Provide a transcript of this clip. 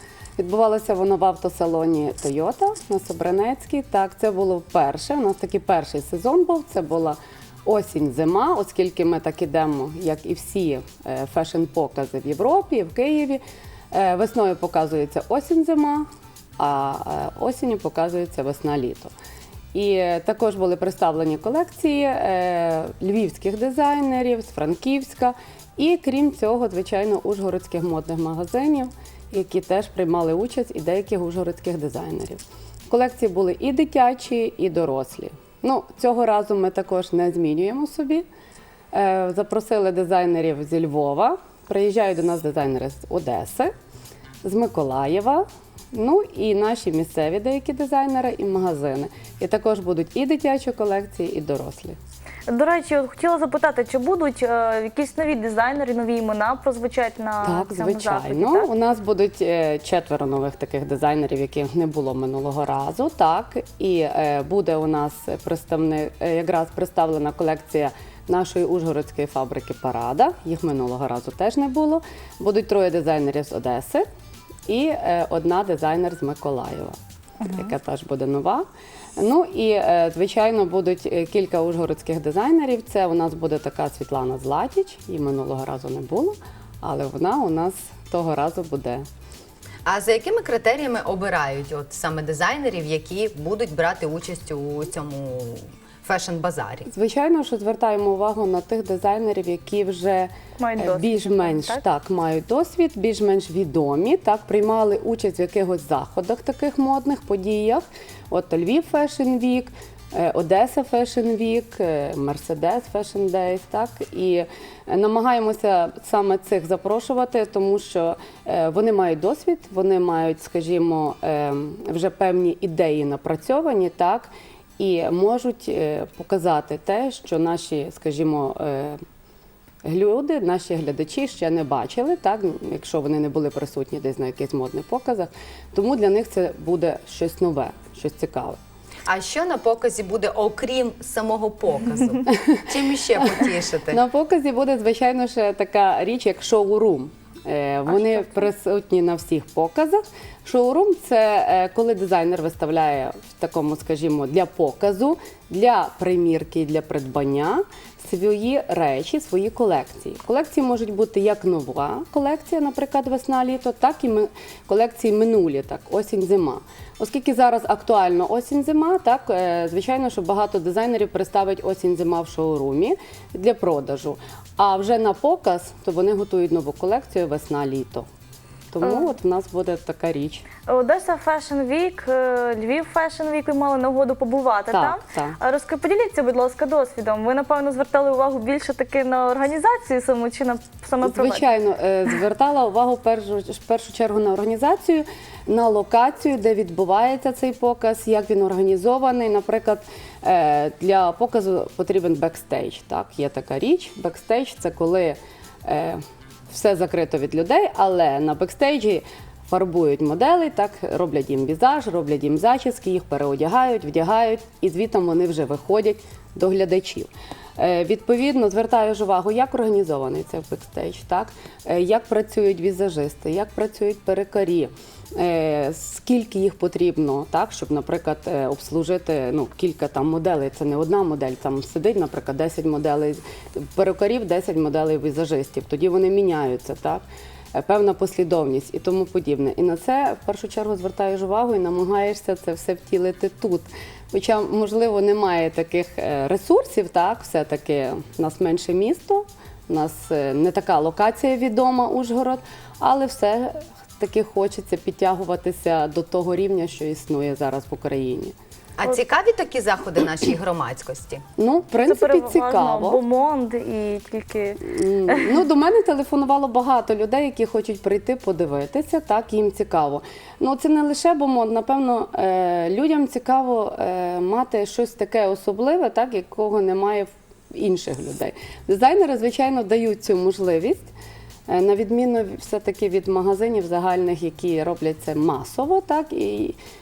Відбувалося воно в автосалоні Toyota на Собранецькій. Так, це було вперше. У нас такий перший сезон був. Це була осінь-зима, оскільки ми так ідемо, як і всі е, фешн-покази в Європі, в Києві. Е, Весною показується осінь-зима, а е, осінню показується весна-літо. І також були представлені колекції львівських дизайнерів з Франківська. І крім цього, звичайно, ужгородських модних магазинів, які теж приймали участь, і деяких ужгородських дизайнерів. Колекції були і дитячі, і дорослі. Ну, цього разу ми також не змінюємо собі. Е, Запросили дизайнерів зі Львова. Приїжджають до нас дизайнери з Одеси, з Миколаєва. Ну і наші місцеві деякі дизайнери і магазини. І також будуть і дитячі колекції, і дорослі. До речі, от хотіла запитати, чи будуть е, якісь нові дизайнери, нові імена прозвучать на Так, цьому заході? звичайно. Так? У нас будуть е, четверо нових таких дизайнерів, яких не було минулого разу. Так, і е, буде у нас представник, е, якраз представлена колекція нашої ужгородської фабрики Парада. Їх минулого разу теж не було. Будуть троє дизайнерів з Одеси і е, одна дизайнер з Миколаєва, яка теж буде нова. Ну і е, звичайно будуть е, кілька ужгородських дизайнерів. Це у нас буде така Світлана Златіч, її минулого разу не було, але вона у нас того разу буде. А за якими критеріями обирають от саме дизайнерів, які будуть брати участь у цьому фешн-базарі? Звичайно, що звертаємо увагу на тих дизайнерів, які вже е, більш-менш так? так? мають досвід, більш-менш відомі, так приймали участь в якихось заходах, таких модних подіях. От Львів Fashion Week, е, Одеса Fashion Week, е, Мерседес Fashion Days, так? І е, намагаємося саме цих запрошувати, тому що вони мають досвід, вони мають, скажімо, вже певні ідеї напрацьовані, так? І можуть показати те, що наші, скажімо, люди, наші глядачі ще не бачили, так якщо вони не були присутні десь на якихось модних показах. Тому для них це буде щось нове, щось цікаве. А що на показі буде, окрім самого показу? Чим ще потішити? На показі буде звичайно ще така річ, як шоурум. Е, Вони присутні на всіх показах. Шоурум це е, коли дизайнер виставляє в такому, скажімо, для показу, для примірки, для придбання свої речі, свої колекції. Колекції можуть бути як нова колекція, наприклад, весна-літо, так і колекції минулі, так осінь-зима. Оскільки зараз актуально осінь-зима, так е, звичайно, що багато дизайнерів представить осінь-зима в шоурумі для продажу. А вже на показ то вони готують нову колекцію весна-літо. Тому от в нас буде така річ. Одеса Fashion Week, е, Львів Fashion Week, ви мали нагоду побувати Так, там. так. А поділіться, будь ласка, досвідом. Ви, напевно, звертали увагу більше таки на організацію саму чи на саме проведення? Звичайно, е, звертала увагу в першу, в першу чергу на організацію, на локацію, де відбувається цей показ, як він організований. Наприклад, е, для показу потрібен бекстейдж. Так, є така річ. Бекстейдж це коли е, все закрито від людей, але на бекстейджі. Фарбують моделей, так роблять їм візаж, роблять їм зачіски, їх переодягають, вдягають, і звітом вони вже виходять до глядачів. Е, Відповідно, звертаю ж увагу, як організований цей бекстейдж, так? Е, як працюють візажисти, як працюють перекарі, е, скільки їх потрібно, так, щоб, наприклад, обслужити ну, кілька там моделей. Це не одна модель, там сидить, наприклад, 10 моделей перукарів, 10 моделей візажистів. Тоді вони міняються. так. Е, певна послідовність і тому подібне. І на це в першу чергу звертаєш увагу і намагаєшся це все втілити тут. Хоча, можливо, немає таких е, ресурсів, так, все-таки у нас менше місто, у нас е, не така локація відома Ужгород, але все таки хочеться підтягуватися до того рівня, що існує зараз в Україні. А цікаві такі заходи нашій громадськості? Ну, в принципі, переважно цікаво. бомонд і тільки М, Ну, до мене телефонувало багато людей, які хочуть прийти подивитися, так їм цікаво. Ну, це не лише бомонд, напевно, е, людям цікаво е, мати щось таке особливе, так, якого немає в інших людей. Дизайнери, звичайно, дають цю можливість. Е, На відміну все-таки від магазинів загальних, які роблять це масово, так і